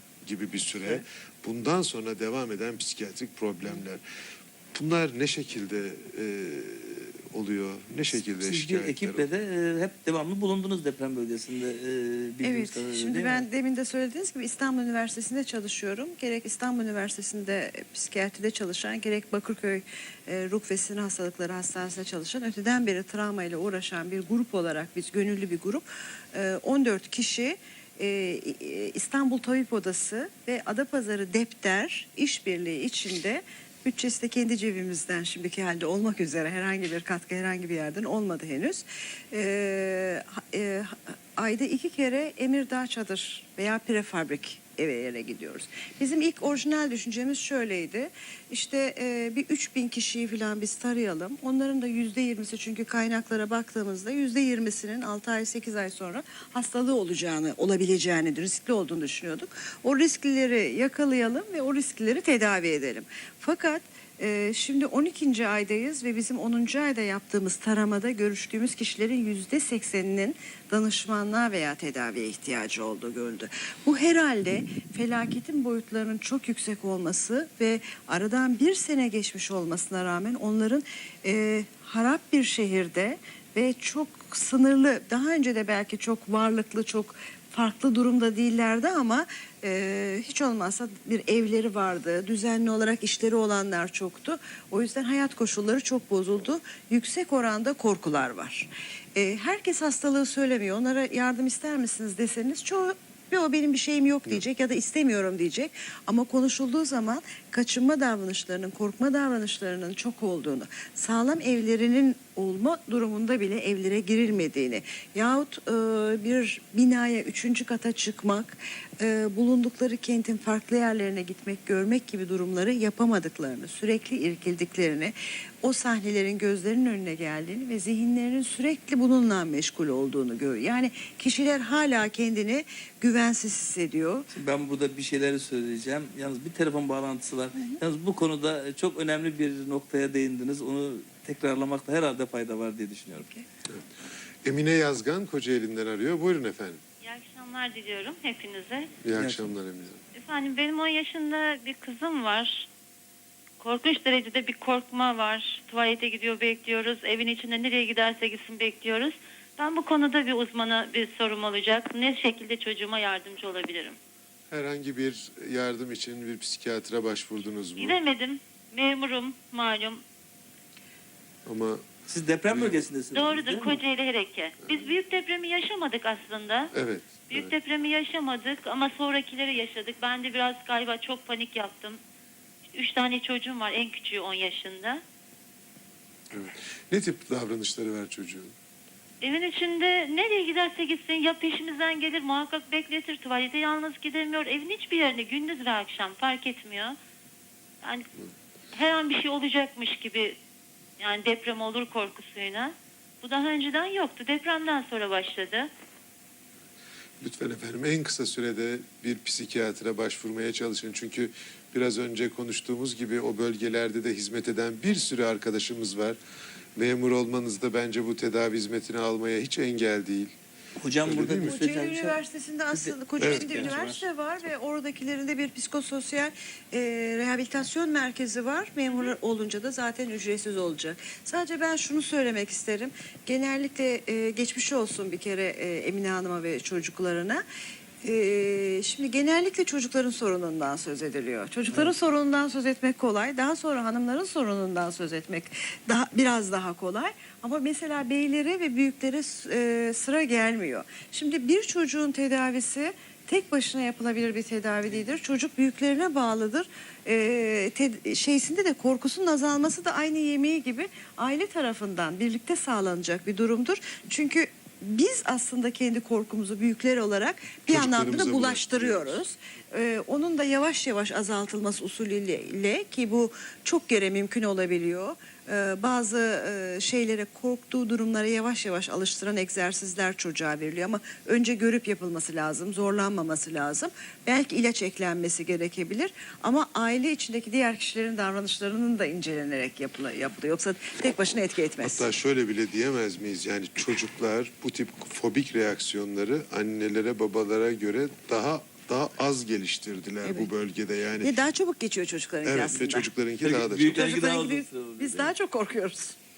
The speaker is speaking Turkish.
gibi bir süre bundan sonra devam eden psikiyatrik problemler. Bunlar ne şekilde e, oluyor ne şekilde Siz bir şikayetler ekiple de e, hep devamlı bulundunuz deprem bölgesinde. E, bildiğimiz Evet, kadarıyla, şimdi değil ben mi? demin de söylediğiniz gibi İstanbul Üniversitesi'nde çalışıyorum. Gerek İstanbul Üniversitesi'nde psikiyatride çalışan, gerek Bakırköy e, Ruh ve Sinir Hastalıkları Hastanesi'nde çalışan, öteden beri travmayla uğraşan bir grup olarak biz gönüllü bir grup. E, 14 kişi e, e, İstanbul Tabip Odası ve Adapazarı Depter işbirliği içinde Bütçesi de kendi cebimizden şimdiki halde olmak üzere herhangi bir katkı herhangi bir yerden olmadı henüz. Ee, e, ayda iki kere Emirdağ Çadır veya prefabrik eve yere gidiyoruz. Bizim ilk orijinal düşüncemiz şöyleydi. İşte e, bir 3000 kişiyi falan biz tarayalım. Onların da yüzde yirmisi çünkü kaynaklara baktığımızda yüzde yirmisinin 6 ay 8 ay sonra hastalığı olacağını, olabileceğini, riskli olduğunu düşünüyorduk. O risklileri yakalayalım ve o risklileri tedavi edelim. Fakat ee, şimdi 12. aydayız ve bizim 10. ayda yaptığımız taramada görüştüğümüz kişilerin yüzde 80'inin danışmanlığa veya tedaviye ihtiyacı olduğu görüldü. Bu herhalde felaketin boyutlarının çok yüksek olması ve aradan bir sene geçmiş olmasına rağmen onların e, harap bir şehirde ve çok sınırlı, daha önce de belki çok varlıklı, çok farklı durumda değillerdi ama e, hiç olmazsa bir evleri vardı. Düzenli olarak işleri olanlar çoktu. O yüzden hayat koşulları çok bozuldu. Yüksek oranda korkular var. E, herkes hastalığı söylemiyor. Onlara yardım ister misiniz deseniz çoğu Yok benim bir şeyim yok diyecek ya da istemiyorum diyecek. Ama konuşulduğu zaman kaçınma davranışlarının, korkma davranışlarının çok olduğunu, sağlam evlerinin olma durumunda bile evlere girilmediğini yahut e, bir binaya üçüncü kata çıkmak, e, bulundukları kentin farklı yerlerine gitmek, görmek gibi durumları yapamadıklarını, sürekli irkildiklerini, o sahnelerin gözlerinin önüne geldiğini ve zihinlerinin sürekli bununla meşgul olduğunu görüyor. Yani kişiler hala kendini güvensiz hissediyor. Şimdi Ben burada bir şeyleri söyleyeceğim. Yalnız bir telefon bağlantısı var. Yalnız bu konuda çok önemli bir noktaya değindiniz. Onu tekrarlamakta herhalde fayda var diye düşünüyorum. Emine Yazgan Kocaeli'nden arıyor. Buyurun efendim. İyi akşamlar diliyorum hepinize. İyi akşamlar Emine. Efendim benim 10 yaşında bir kızım var. Korkunç derecede bir korkma var. Tuvalete gidiyor bekliyoruz. Evin içinde nereye giderse gitsin bekliyoruz. Ben bu konuda bir uzmana bir sorum olacak. Ne şekilde çocuğuma yardımcı olabilirim? Herhangi bir yardım için bir psikiyatra başvurdunuz mu? Gidemedim. Memurum malum. Ama Siz deprem bölgesindesiniz. Doğrudur değil mi? Kocaeli Hereke. Biz büyük depremi yaşamadık aslında. evet. Büyük evet. depremi yaşamadık ama sonrakileri yaşadık. Ben de biraz galiba çok panik yaptım. Üç tane çocuğum var. En küçüğü 10 yaşında. evet. Ne tip davranışları var çocuğun? Evin içinde nereye giderse gitsin ya peşimizden gelir muhakkak bekletir. Tuvalete yalnız gidemiyor. Evin hiçbir yerine gündüz ve akşam fark etmiyor. Yani her an bir şey olacakmış gibi yani deprem olur korkusuyla. Bu daha önceden yoktu. Depremden sonra başladı. Lütfen efendim en kısa sürede bir psikiyatra başvurmaya çalışın. Çünkü biraz önce konuştuğumuz gibi o bölgelerde de hizmet eden bir sürü arkadaşımız var. Memur olmanız da bence bu tedavi hizmetini almaya hiç engel değil. Hocam Öyle burada değil mi? Kocaeli söyleyeceğim. Üniversitesi'nde aslında Kocaeli'de Evet. üniversite var ve oradakilerinde bir psikososyal e, rehabilitasyon merkezi var. Memur olunca da zaten ücretsiz olacak. Sadece ben şunu söylemek isterim. Genellikle e, geçmiş olsun bir kere e, Emine Hanım'a ve çocuklarına. E, şimdi genellikle çocukların sorunundan söz ediliyor. Çocukların sorunundan söz etmek kolay. Daha sonra hanımların sorunundan söz etmek daha biraz daha kolay. Ama mesela beylere ve büyüklere e, sıra gelmiyor. Şimdi bir çocuğun tedavisi tek başına yapılabilir bir tedavi değildir. Çocuk büyüklerine bağlıdır. E, te- şeysinde de korkusunun azalması da aynı yemeği gibi aile tarafından birlikte sağlanacak bir durumdur. Çünkü biz aslında kendi korkumuzu büyükler olarak bir anlamda da bulaştırıyoruz. Ee, onun da yavaş yavaş azaltılması usulüyle ki bu çok kere mümkün olabiliyor. Ee, bazı e, şeylere korktuğu durumlara yavaş yavaş alıştıran egzersizler çocuğa veriliyor ama önce görüp yapılması lazım, zorlanmaması lazım. Belki ilaç eklenmesi gerekebilir ama aile içindeki diğer kişilerin davranışlarının da incelenerek yapıla- yapılıyor. Yoksa tek başına etki etmez. Hatta şöyle bile diyemez miyiz? Yani çocuklar bu tip fobik reaksiyonları annelere babalara göre daha daha az geliştirdiler Evet. bu bölgede yani. Ve daha çabuk geçiyor çocukların evet aslında. ve çocuklarınki daha da büyük- çok. Belki daha Çocukların uzun gibi süre olur, biz daha çok korkuyoruz.